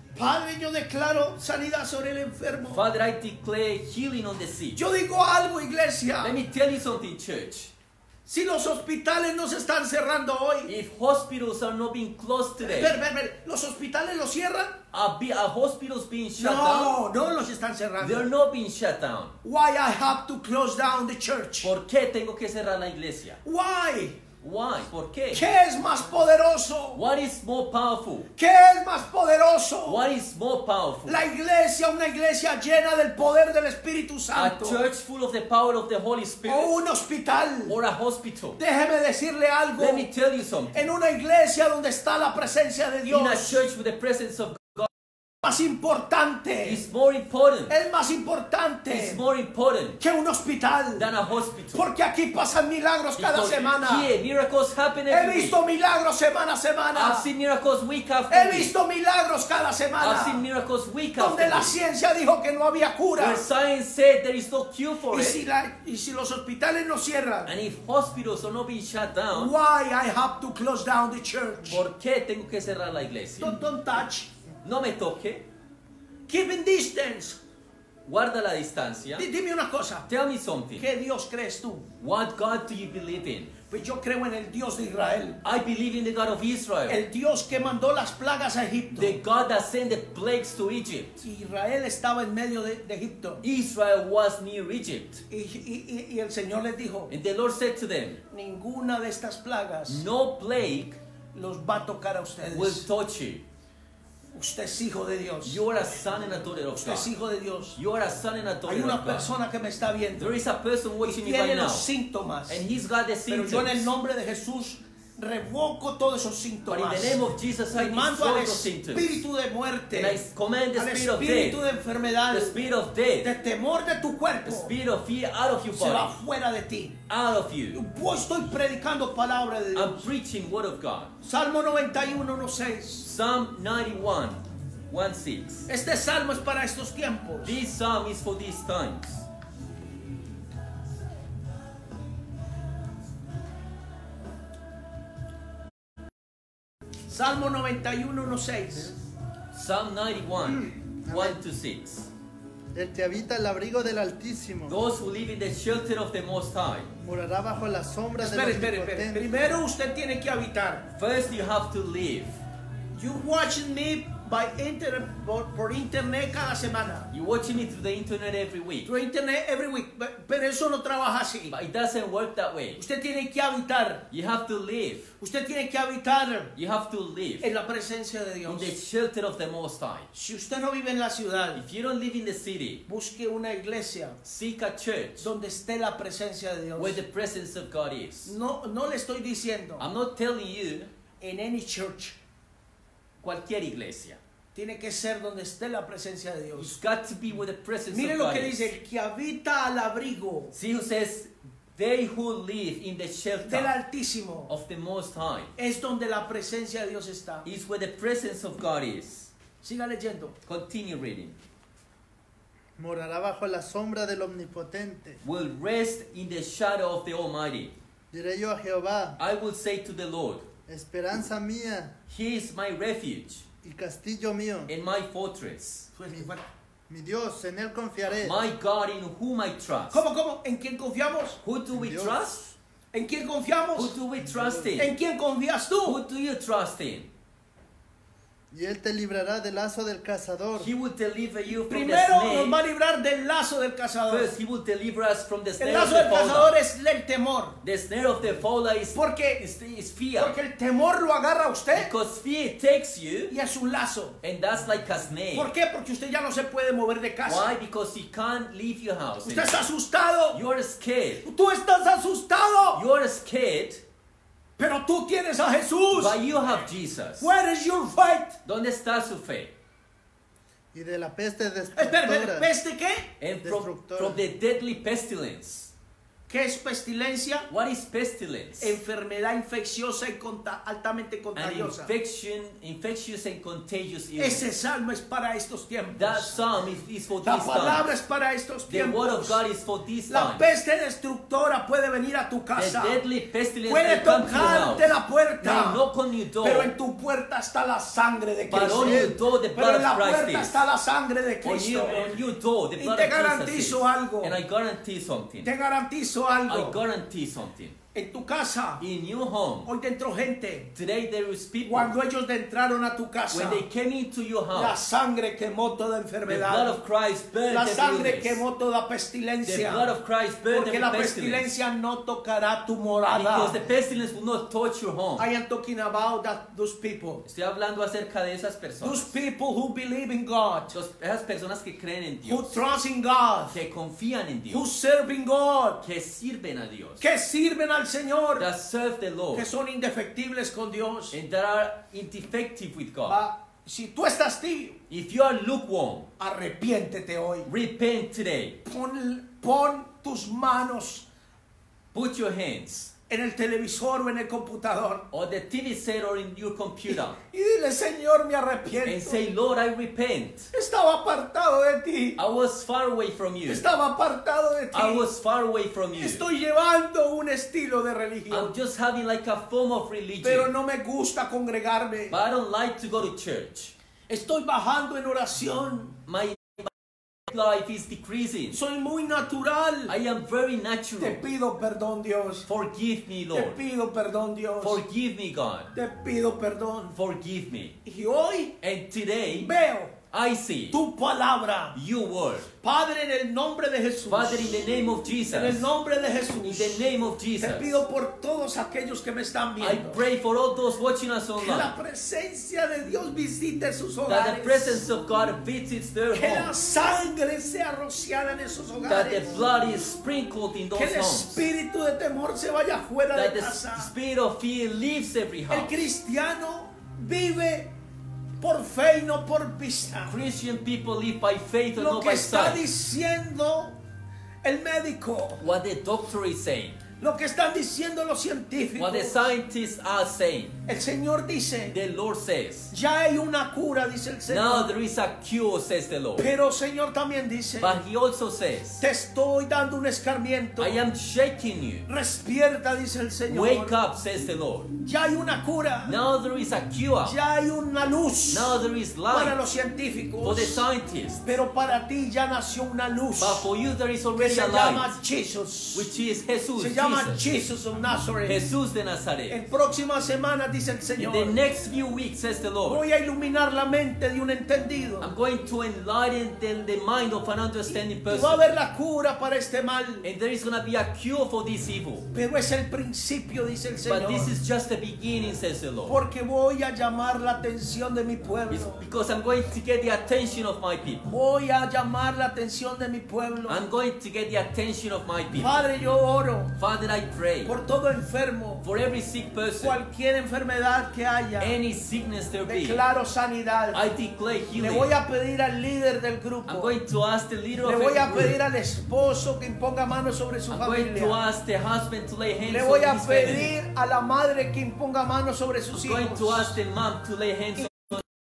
Padre, yo declaro sanidad sobre el enfermo. Father, I declare healing on the sick. Yo digo algo, iglesia. Let me tell you something, church. Si los hospitales no se están cerrando hoy, If hospitals are not being closed today, ver, ver, ver, los hospitales los cierran. are, be, are hospitals being shut down? No, no los están They're cerrando. not being shut down. Why I have to close down the church? ¿Por qué tengo que cerrar la iglesia? Why? Why? ¿Por qué? ¿Qué es más poderoso? What is more powerful? ¿Qué es más poderoso? What is more powerful? La iglesia, una iglesia llena del poder del Espíritu A Santo. church full of the power of the Holy O Spirit un hospital. or a hospital? Déjeme decirle algo. Let me tell you something. En una iglesia donde está la presencia de In a Dios. church with the presence of God Más importante. is more important. Es más It's importante more important que un hospital. than a hospital. Porque aquí pasan milagros cada Because semana. here, miracles happen He every week. visto milagros semana a semana. I've seen miracles week after He week. visto milagros cada I've seen semana. miracles week Donde after la week. ciencia dijo que no había cura. Where science said there is no cure for Y si, it. la- y si los hospitales no cierran, And if hospitals are not being shut down, why I have to close down the church? ¿por qué tengo que cerrar la iglesia? Don't, don't touch. No me toque. Keep in distance. Guarda la distancia. Di- Dime una cosa. Tell me something. ¿Qué Dios crees tú? What God do you believe in? Pues yo creo en el Dios de Israel. I believe in the God of Israel. El Dios que mandó las plagas a Egipto. The God that sent the plagues to Egypt. Israel estaba en medio de, de Egipto. Israel was near Egypt. Y, y- y- el Señor les dijo, And the Lord said to them, ninguna de estas plagas No plague los va a tocar a will ustedes. touch you. Usted es hijo de Dios. You are a son and a daughter of Usted es hijo de Dios. You are a son and a daughter Hay una of God. persona que me está viendo. There is a person watching me Tiene right now. los síntomas. And he's got the Pero yo en el symptoms. nombre de Jesús revoco todos esos But in síntomas. the name of Jesus, I Y mando al espíritu de muerte, And I command the al spirit of espíritu de death, enfermedad, the spirit of death, de temor de tu the cuerpo, spirit of fear out of your se va body, fuera de ti. out of you. Yo estoy predicando palabra de I'm Dios. preaching word of God. Salmo 91, 1.6. Psalm 91, 1 6. Este salmo es para estos tiempos. This psalm is for these times. Salmo 91, 1.6. Psalm 91, 1 to 6. El que habita el abrigo del Altísimo Those who live in the shelter of the Most High. morará bajo la sombra del Espere, espere, espere. Omnipotente. Primero usted tiene que habitar. First, you have to live. You watching me by internet, por, por internet cada semana. You're watching me through the internet every week. Through internet every week. Pe- Pero eso no trabaja así. But it doesn't work that way. Usted tiene que habitar. You have to live. Usted tiene que habitar You have to live en la presencia de in the shelter of the Most High. Si usted no vive en la ciudad, If you don't live in the city, busque una iglesia seek a church donde esté la presencia de Dios. where the presence of God is. No, no le estoy diciendo I'm not telling you In any church. cualquier iglesia. Tiene que ser donde esté la presencia de It's Dios. got to be where the presence Mire of lo God que is. dice, el que habita al abrigo See who says, they who live in the del shelter Altísimo of the Most High es donde la presencia de Dios está. is where the presence of God is. Siga leyendo. Continue reading. Morará bajo la sombra del Omnipotente. Will rest in the shadow of the Almighty. Diré yo a Jehová, I will say to the Lord, esperanza mía He is my refuge y castillo mío, and my fortress, Fuerte, fuerte. mi Dios, en él confiaré. my God in whom I trust. ¿Cómo, cómo? ¿En quién confiamos? Who do we Dios. trust? ¿En quién Who do we trust in? ¿En quién confías tú? Who do you trust in? Y él te librará del lazo del cazador. He will deliver you from the Primero nos va a librar del lazo del cazador. First, he will deliver us from the El snare of lazo the del cazador es el temor. The snare of the fowler is, Porque, is, is fear. porque el temor lo agarra a usted Because fear takes you, y es un lazo. and that's like a snake. ¿Por qué? Porque usted ya no se puede mover de Why? casa. Because you can't leave your house. Usted está asustado. You're scared. Tú estás asustado. You're scared, Pero tú tienes a Jesús. but you have Jesus. Where is your fight? ¿Dónde está su fe? Y de la peste destructora. ¿peste qué? And from, from the deadly pestilence. ¿Qué es pestilencia? What is pestilence? Enfermedad infecciosa y conta- altamente An contagiosa. infection, infectious and contagious illness. Ese salmo es para estos That tiempos. psalm is, is for La palabra times. es para estos The word of tiempos. God is for these La peste destructora puede venir a tu The casa. deadly pestilence Puede tocarte la puerta. Pero en tu puerta está la sangre de But on Cristo. your door the Pero blood en la Christ puerta está la sangre de Cristo. on your door, the Y blood te of Jesus garantizo is. algo. And I guarantee something. Te garantizo I algo. guarantee something. En tu casa, In your home, hoy dentro gente. today there is people. Cuando ellos entraron a tu When casa, they came into your la house, sangre quemó toda the blood enfermedad. of Christ burned La sangre illness. quemó toda The pestilencia. blood of Christ burned Porque la pestilence. pestilencia no tocará tu Because morada. the pestilence will not touch your home. I am talking about that, those people. Estoy hablando acerca de esas Those personas. people who believe in God. Los- Esas personas que creen en Who Dios. trust in God. Que confían en Who Dios. serving God. Que sirven a Dios. Que sirven al Señor. That serve the Lord. Que son indefectibles con Dios. And that are indefective with God. Va, Si tú estás tibio, If you are lukewarm, arrepiéntete hoy. repent today. Pon, pon tus manos Put your hands en el televisor o en el computador. on the TV set or in your computer Y dile, Señor, me and arrepiento. say, Lord, I repent. Estaba apartado de ti. I was far away from you. Estaba apartado de I ti. was far away from you. Estoy llevando un estilo de I'm religión. just having like a form of Pero religion. no me gusta congregarme. But I don't like to go to church. Estoy bajando en oración. My life is decreasing. Soy muy natural. I am very natural. Te pido perdón, Dios. Forgive me, Lord. Te pido perdón, Dios. Forgive me, God. Te pido perdón. Forgive me. Y hoy And today, veo I see tu palabra. your word. Padre, en el nombre de Jesús. Father, in the name of En el Jesus, nombre de in Jesús. the name of Te Jesus, pido por todos aquellos que me están I viendo. pray for all those watching us Que la online presencia de Dios visite sus that hogares. the presence of God visits their Que la sangre sea rociada en esos that the hogares. blood is sprinkled in Que those el homes, espíritu de temor se vaya fuera that de the casa. spirit of fear leaves every El house. cristiano vive por fe y no por vista. Christian people live by faith and Lo not que by está sight. diciendo el médico, What the doctor is saying, lo que están diciendo los what the científicos. scientists are saying, El Señor dice, the Lord says. ya hay una cura, dice el Now Señor. there is a cure, says the Lord. Pero Señor también dice, But He also says, te estoy dando un escarmiento. I am shaking you. Respierta, dice el Señor. Wake up, says the Lord. Ya hay una cura. Now there is a cure. Ya hay una luz Now there is para light los científicos. for the scientists. Pero para ti ya nació una luz But for you there is que already se a llama light, Jesus. which is Jesus. Se llama Jesus. Jesus of Nazareth. Jesús de Nazaret. En próximas semanas dice el In Señor. the next few weeks, says the Lord, Voy a iluminar la mente de un entendido. I'm going to enlighten the, mind of an understanding Y va a person. haber la cura para este mal. And there is going to be a cure for this evil. Pero es el principio, dice el But this Señor. is just the beginning, says the Lord. Porque voy a llamar la atención de mi It's pueblo. because I'm going to get the attention of my people. Voy a llamar la atención de mi pueblo. I'm going to get the attention of my people. Padre, yo oro Father, I pray por todo enfermo, for every sick person, cualquier enfermedad que haya. any sickness there be. Declaro sanidad. I declare Le healing. voy a pedir al líder del I'm grupo. going to ask the leader Le of voy a pedir al esposo que imponga manos sobre su I'm going to familia. ask the husband to lay hands Le voy a his family. pedir a la madre que imponga manos sobre sus I'm going to hijos. ask the mom to lay hands